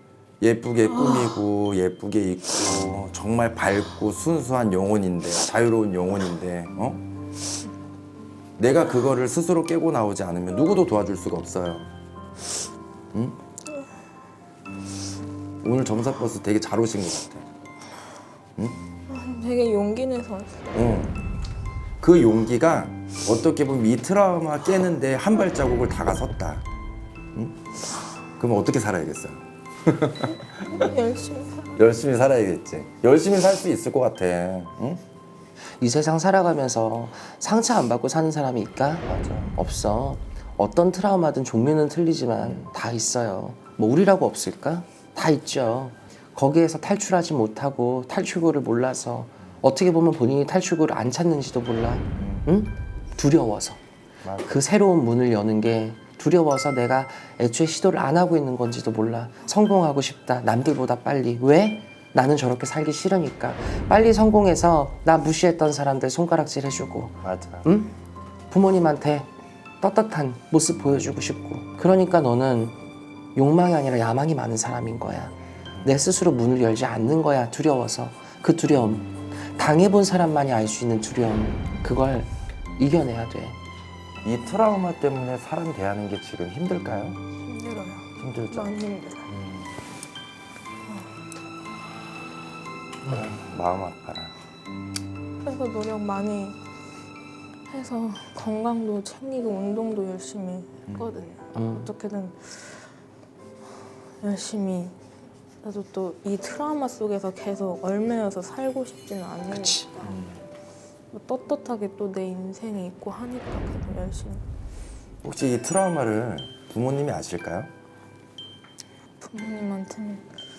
예쁘게 꾸미고 예쁘게 입고 정말 밝고 순수한 영혼인데 자유로운 영혼인데 어? 내가 그거를 스스로 깨고 나오지 않으면 누구도 도와줄 수가 없어요. 응? 오늘 점사 버스 되게 잘 오신 것 같아. 되게 용기 내서 왔어요. 어. 그 용기가 어떻게 보면 이 트라우마 깨는데 한 발자국을 다가섰다. 응? 그럼 어떻게 살아야겠어요? 열심히 살아. 열심히 살아야겠지. 열심히 살 수 있을 것 같아. 응? 이 세상 살아가면서 상처 안 받고 사는 사람이 있까? 맞아. 없어. 어떤 트라우마든 종류는 틀리지만 다 있어요. 뭐 우리라고 없을까? 다 있죠. 거기에서 탈출하지 못하고 탈출구를 몰라서 어떻게 보면 본인이 탈출구를 안 찾는지도 몰라. 응? 두려워서. 맞아. 그 새로운 문을 여는 게 두려워서 내가 애초에 시도를 안 하고 있는 건지도 몰라. 성공하고 싶다. 남들보다 빨리. 왜? 나는 저렇게 살기 싫으니까. 빨리 성공해서 나 무시했던 사람들 손가락질 해주고, 맞아. 응? 부모님한테 떳떳한 모습 보여주고 싶고. 그러니까 너는 욕망이 아니라 야망이 많은 사람인 거야. 내 스스로 문을 열지 않는 거야. 두려워서. 그 두려움. 당해본 사람만이 알 수 있는 두려움. 그걸 이겨내야 돼. 이 트라우마 때문에 사람 대하는 게 지금 힘들까요? 힘들어요. 힘들죠. 많이 힘들어요. 마음 아파라. 그래서 노력 많이 해서 건강도 챙기고 운동도 열심히 했거든요. 음. 어떻게든 열심히 나도 또 이 트라우마 속에서 계속 얽매여서 살고 싶지는. 거니까 뭐 떳떳하게 또 내 인생이 있고 하니까 계속 열심히 혹시 이 트라우마를 부모님이 아실까요? 부모님한테는